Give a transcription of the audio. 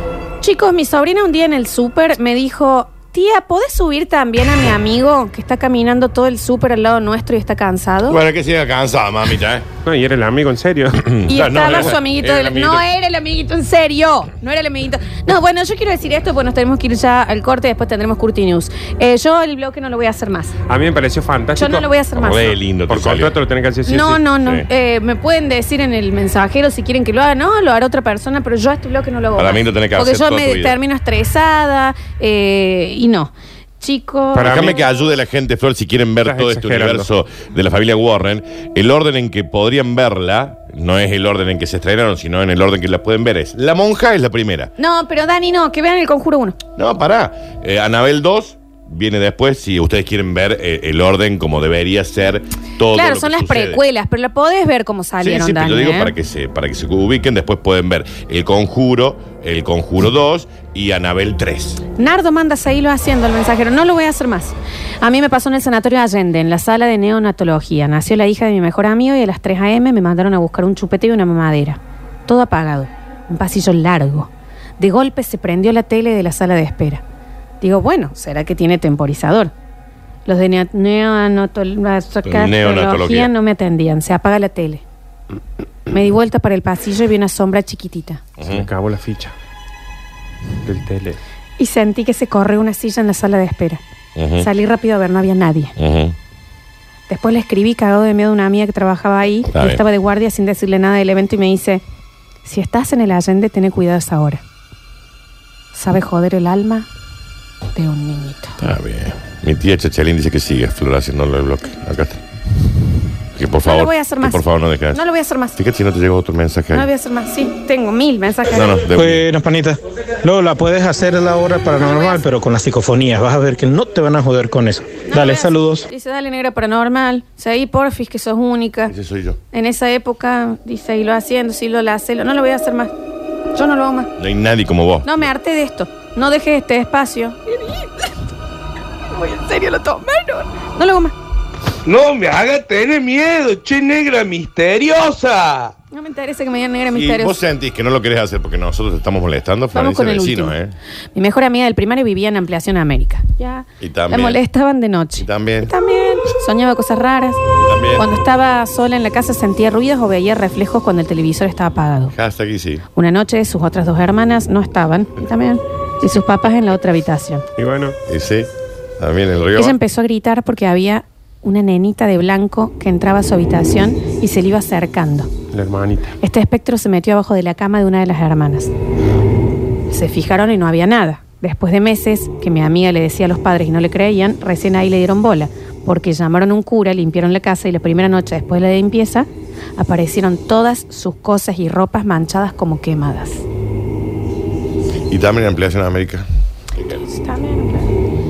Chicos, mi sobrina un día en el súper me dijo, tía, ¿podés subir también a mi amigo que está caminando todo el súper al lado nuestro y está cansado? Bueno, que siga cansada, mamita, ¿eh? No, y era el amigo, en serio. Y No, no, estaba era- su amiguito, era de el la- amiguito. No era el amiguito, en serio. No era el amiguito. No, bueno, yo quiero decir esto porque nos tenemos que ir ya al corte y después tendremos Curti News. Eh, yo el bloque no lo voy a hacer más. a mí me pareció fantástico. Yo no lo voy a hacer más. Re lindo, Por te salió. contrato lo tenés que hacer. sí, no, sí. no, no. Sí. Eh, me pueden decir en el mensajero si quieren que lo haga. No, lo hará otra persona, pero yo a este bloque no lo hago. Para más. mí lo tenés que Porque hacer yo toda tu me vida. termino estresada eh, y no. Chicos. Para Déjame mí- que ayude la gente, Flor, si quieren ver Estás todo este exagerando. universo de la familia Warren. El orden en que podrían verla no es el orden en que se estrenaron, sino en el orden que la pueden ver. Es La monja es la primera. No, pero Dani, no, que vean el conjuro 1. No, pará. Eh, Anabel 2, viene después, si ustedes quieren ver eh, el orden como debería ser todo. claro, lo son que las sucede. precuelas, pero la podés ver cómo Sí, salieron, sí, pero yo Dani, digo ¿eh? para que, se, para que se ubiquen, después pueden ver El Conjuro, El Conjuro 2 y Anabel 3. Nardo manda seguirlo haciendo el mensajero. No lo voy a hacer más. A mí me pasó en el sanatorio de Allende, en la sala de neonatología. Nació la hija de mi mejor amigo y a las 3 a.m. me mandaron a buscar un chupete y una mamadera. Todo apagado. Un pasillo largo. De golpe se prendió la tele de la sala de espera. Digo, bueno, será que tiene temporizador. Los de neo- neonatol- neonatología Neonatología. no me atendían. Se apaga la tele. Me di vuelta para el pasillo y vi una sombra chiquitita. Se me acabó la ficha del tele. Y sentí que se corrió una silla en la sala de espera. Ujú, Salí rápido a ver, no había nadie. ujú. Después le escribí cagado de miedo a una amiga que trabajaba ahí. Está y bien. estaba de guardia sin decirle nada del evento y me dice, si estás en el Allende, ten cuidado a esa hora. Sabe joder el alma de un niñito. Está bien. Mi tía Chachalín dice que siga, Floracio, no lo bloque. Acá está. Que por No favor, lo voy a hacer que más. por favor no dejes. No lo voy a hacer más. Fíjate si no te llegó otro mensaje. No ahí. lo voy a hacer más. Sí, tengo mil mensajes. No, no, de- Buenas, panita. Lola, puedes hacer la obra paranormal, pero con las psicofonías. Vas a ver que no te van a joder con eso. No lo voy a Dale, hacer. saludos. Dice, dale, negra paranormal. Seguí, porfis, que sos única. Ese soy yo. En esa época, dice, y lo haciendo, sí, lo la hace. No lo voy a hacer más. Yo no lo hago más. No hay nadie como vos. No me harté de esto. No dejes este espacio. Muy en serio lo tomaron. No lo hago más. No me haga tener miedo, che negra misteriosa. No me interesa que me digan negra y misteriosa. vos sentís que no lo querés hacer porque nosotros te estamos molestando, Vamos Florencia, con el vecino, último. ¿eh? Mi mejor amiga del primario vivía en Ampliación América. Ya. Y también. La molestaban de noche. Y también. También. Soñaba cosas raras. también. Cuando estaba sola en la casa sentía ruidos o veía reflejos cuando el televisor estaba apagado. Hasta aquí sí. Una noche sus otras dos hermanas no estaban. Y también. Y sus papás en la otra habitación. Y bueno, Y sí. También el río. Ella empezó a gritar porque había una nenita de blanco que entraba a su habitación y se le iba acercando. la hermanita. Este espectro se metió abajo de la cama de una de las hermanas. Se fijaron y no había nada. Después de meses que mi amiga le decía a los padres y no le creían, recién ahí le dieron bola, porque llamaron a un cura, limpiaron la casa y la primera noche después de la limpieza aparecieron todas sus cosas y ropas manchadas como quemadas. Y también ampliación en América.